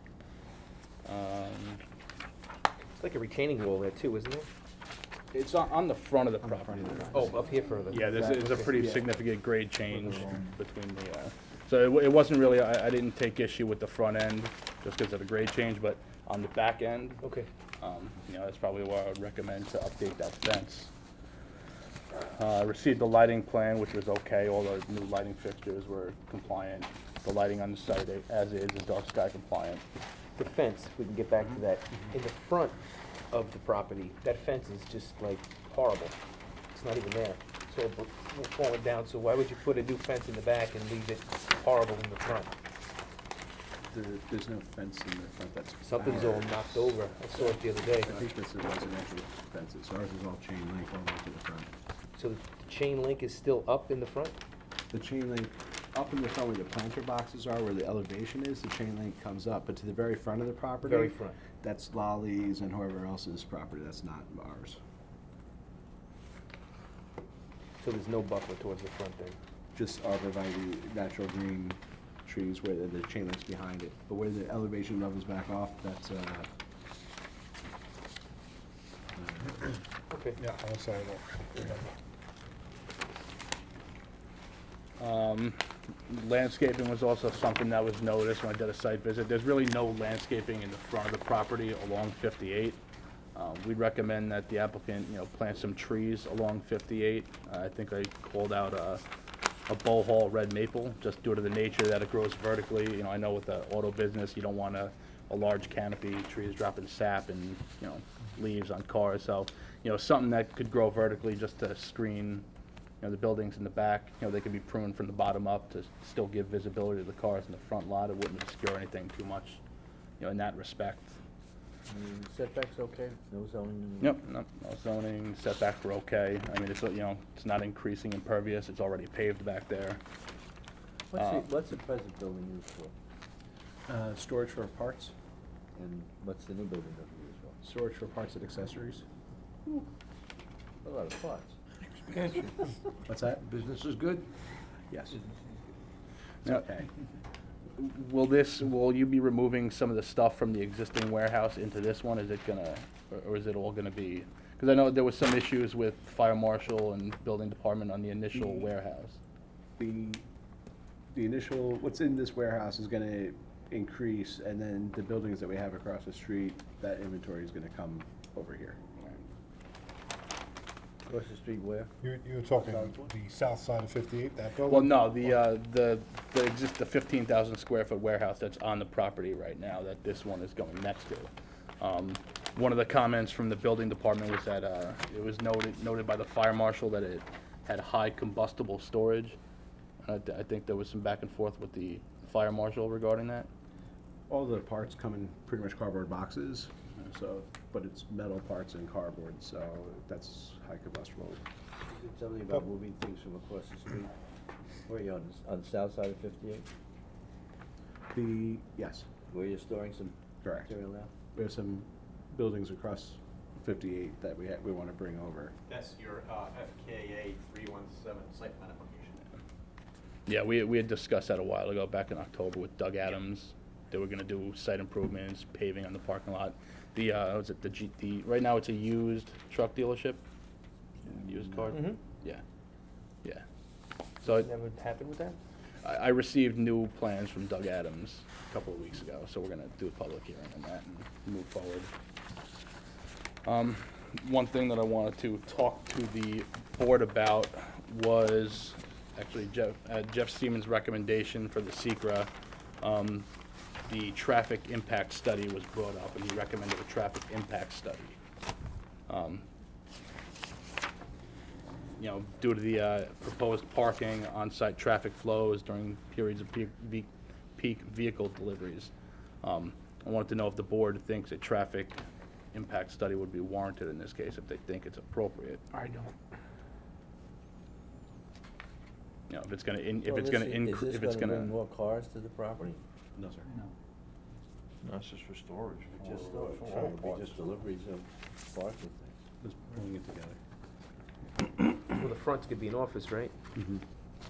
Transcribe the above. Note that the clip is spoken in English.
Um, It's like a retaining wall there too, isn't it? It's on, on the front of the On the front property. of the there. Oh, up here further. Yeah, there's, there's a Okay. pretty Yeah. significant grade change wall. between the, uh, so it wa- it wasn't really, I, I didn't take issue with the front end just because of the grade change, but on the back end, Okay, Um, You know, that's probably why I would recommend to update that fence. Uh, I Received the lighting plan, which was okay, all the new lighting fixtures were compliant. The lighting on the site eh, as is is dark sky compliant. the fence, if we can get Mm-hmm. back to that, in the front of the property, that fence is just like horrible. It's not even there. It's all bro- falling down, so why would you put a new fence in the back and leave it horrible in the front? There, there's no fence in the front, that's. Something's all ours. knocked over. I saw it the other day. I think this is residential fences, ours is all chain link all the way to the front. So the chain link is still up in the front? The chain link, up in the front where the planter boxes are, where the elevation is, the chain link comes up, but to the very front of the property. Very front. That's Lolly's and whoever else's property, that's not ours. So there's no buffer towards the front then? Just arborvitae, natural green trees where the, the chain link's behind it, but where the elevation levels back off, that's, uh, Okay. Yeah, on the sidewalk. Um, Landscaping was also something that was noticed when I did a site visit. There's really no landscaping in the front of the property along 58. Uh, We'd recommend that the applicant, you know, plant some trees along 58. Uh, I think I called out a, a bow hall red maple, just due to the nature that it grows vertically. You know, I know with the auto business, you don't want a, a large canopy, trees dropping sap and, you know, leaves on cars. So, you know, something that could grow vertically just to screen, you know, the buildings in the back, you know, they could be pruned from the bottom up to still give visibility to the cars in the front lot. It wouldn't obscure anything too much, you know, in that respect. Setback's okay, no zoning? Yep, no, no zoning, setbacks were okay. I mean, it's, you know, it's not increasing impervious, it's already paved back there. What's Uh, the, what's the present building used for? uh, storage for parts, And what's the new building gonna be used storage for parts and accessories. for? A lot of parts. What's that? Business is good? Yes. Now, Will this, will you be removing some of the stuff from the existing warehouse into this one? Is it gonna, or- or is it all gonna be? Because I know there was some issues with fire marshal and building department on the initial Mm. warehouse. the, the initial, what's in this warehouse is gonna increase, and then the buildings that we have across the street, that inventory is gonna come over here. Across the street where? You, you were talking the south side of fifty-eight, that building? Well, no, the, uh, the, the exist, the fifteen thousand square foot warehouse that's on the property right now that this one is going next to. Um, one of the comments from the building department was that, uh, it was noted, noted by the fire marshal that it had high combustible storage. I, th- I think there was some back and forth with the fire marshal regarding that. All the parts come in pretty much cardboard boxes, so, but it's metal parts and cardboard, so that's high combustible. Something about moving things from across the street. Where are you on, s- on the south side of fifty-eight? The, yes, Where you're storing some Correct. material now? we have some buildings across fifty-eight that we, ha- we wanna bring over. That's your uh, FKA 317 site plan application. Yeah, we, we had discussed that a while ago, back in October with Doug Adams. They were gonna do site improvements, paving on the parking lot. The, uh, was it the G, the, right now it's a used truck dealership? Used car? Mhm. Yeah, yeah. So I- Never happened with that? I, I received new plans from Doug Adams a couple of weeks ago, so we're gonna do a public hearing on that and move forward. Um, one thing that I wanted to talk to the board about was actually Jeff, uh, Jeff Siemens' recommendation for the Secra. Um, the traffic impact study was brought up, and he recommended a traffic impact study. Um, you know, due to the uh, proposed parking, on-site traffic flows during periods of peak ve- peak vehicle deliveries. Um, I wanted to know if the board thinks a traffic impact study would be warranted in this case, if they think it's appropriate. I don't. You know, if it's gonna, in- if Well, it's this gonna, is- incre- Is if this it's gonna gonna. bring more cars to the property? No, sir. That's just for storage. Just, for- for all it'd be parts. just deliveries of parts and things. Just pulling it together. Well, the front's gonna be an office, right?